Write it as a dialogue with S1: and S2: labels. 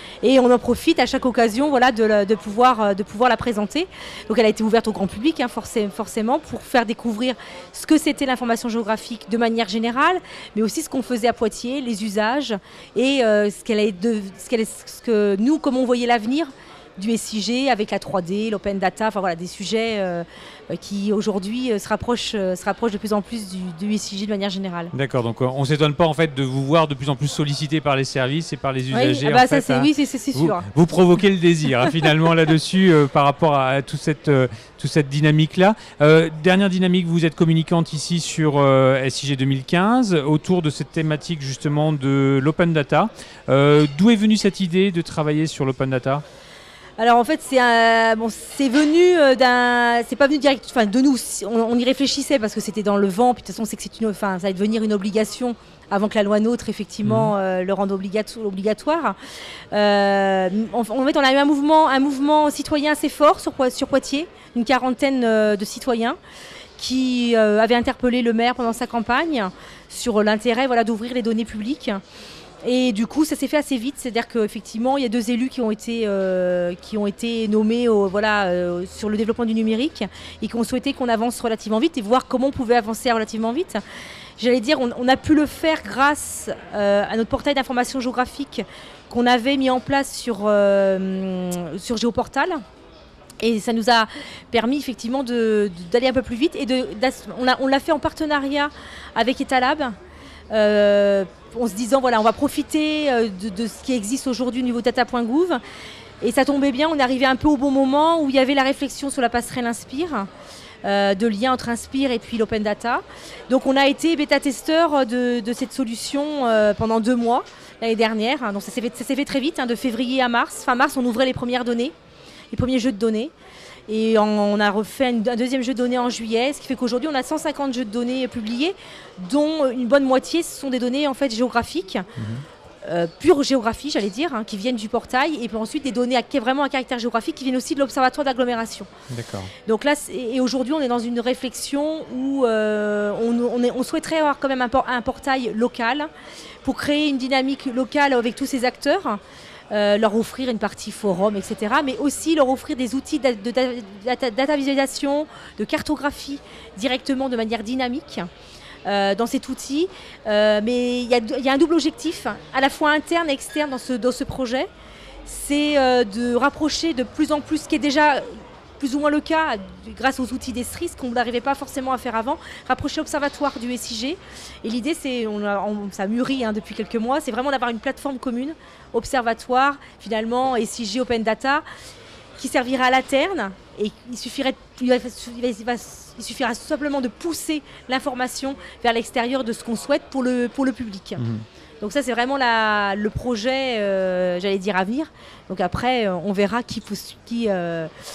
S1: Et on en profite à chaque occasion voilà, de, pouvoir, de pouvoir la présenter. Donc elle a été ouverte au grand public, hein, forcément, pour faire découvrir ce que c'était l'information géographique de manière générale, mais aussi ce qu'on faisait à Poitiers, les usages et ce, qu'elle est de, ce, qu'elle est, ce que nous, comment on voyait l'avenir du SIG avec la 3D, l'open data, enfin voilà, des sujets euh, qui aujourd'hui euh, se, rapprochent, euh, se rapprochent de plus en plus du, SIG de manière générale.
S2: D'accord, donc on ne s'étonne pas en fait de vous voir de plus en plus sollicité par les services et par les usagers.
S1: Oui, ah bah,
S2: ça,
S1: hein. oui c'est sûr.
S2: Vous provoquez le désir hein, finalement là-dessus par rapport à, toute cette, toute cette dynamique-là. dernière dynamique, vous êtes communicante ici sur SIG 2015 autour de cette thématique justement de l'open data. D'où est venue cette idée de travailler sur l'open data?
S1: Alors en fait, c'est bon, c'est venu euh, d'un, c'est pas venu direct, enfin de nous. On, y réfléchissait parce que c'était dans le vent. Puis de toute façon, c'est que c'est une, enfin, ça va devenir une obligation avant que la loi NOTRe effectivement mhm. euh, le rende obligatoire. Euh, en, fait, on a eu un mouvement, un mouvement citoyen assez fort sur, sur Poitiers, une quarantaine de citoyens qui avaient interpellé le maire pendant sa campagne sur l'intérêt voilà, d'ouvrir les données publiques. Et du coup, ça s'est fait assez vite. C'est-à-dire qu'effectivement, il y a deux élus qui ont été, euh, qui ont été nommés voilà, euh, sur le développement du numérique et qui ont souhaité qu'on avance relativement vite et voir comment on pouvait avancer relativement vite. J'allais dire, on, a pu le faire grâce euh, à notre portail d'information géographique qu'on avait mis en place sur, sur Géoportal. Et ça nous a permis effectivement d'aller un peu plus vite. Et de, on l'a fait en partenariat avec Etalab. Euh, en se disant voilà, on va profiter euh, de, ce qui existe aujourd'hui au niveau data.gouv. Et ça tombait bien, on est arrivé un peu au bon moment où il y avait la réflexion sur la passerelle Inspire. Euh, de lien entre Inspire et puis l'open data. Donc on a été bêta-testeur de, cette solution pendant deux mois l'année dernière. Donc ça s'est fait, très vite, hein, de février à mars. Fin mars, on ouvrait les premières données, les premiers jeux de données. Et on a refait un deuxième jeu de données en juillet, ce qui fait qu'aujourd'hui on a 150 jeux de données publiés, dont une bonne moitié ce sont des données en fait géographiques. Mhm. Euh, pure géographie, j'allais dire, hein, qui viennent du portail, et puis ensuite des données à, vraiment à caractère géographique qui viennent aussi de l'observatoire d'agglomération.
S2: D'accord.
S1: Donc là, et aujourd'hui, on est dans une réflexion où euh, on, souhaiterait avoir quand même un, un, portail local pour créer une dynamique locale avec tous ces acteurs. Euh, leur offrir une partie forum, etc. Mais aussi leur offrir des outils de, data, visualisation, de cartographie directement de manière dynamique. Euh, dans cet outil. Euh, mais il y, a un double objectif, à la fois interne et externe dans ce, dans ce projet. C'est de rapprocher de plus en plus, ce qui est déjà plus ou moins le cas grâce aux outils d'Estris qu'on n'arrivait pas forcément à faire avant, rapprocher l'observatoire du SIG. Et l'idée, c'est, on, ça mûrit hein, depuis quelques mois, c'est vraiment d'avoir une plateforme commune, observatoire, finalement, SIG Open Data, qui servira à la terne. Et il suffirait, il, suffira simplement de pousser l'information vers l'extérieur de ce qu'on souhaite pour le, pour le public. Mhm. Donc ça, c'est vraiment la, le projet, euh, j'allais dire, à venir. Donc après, on verra qui, qui, euh,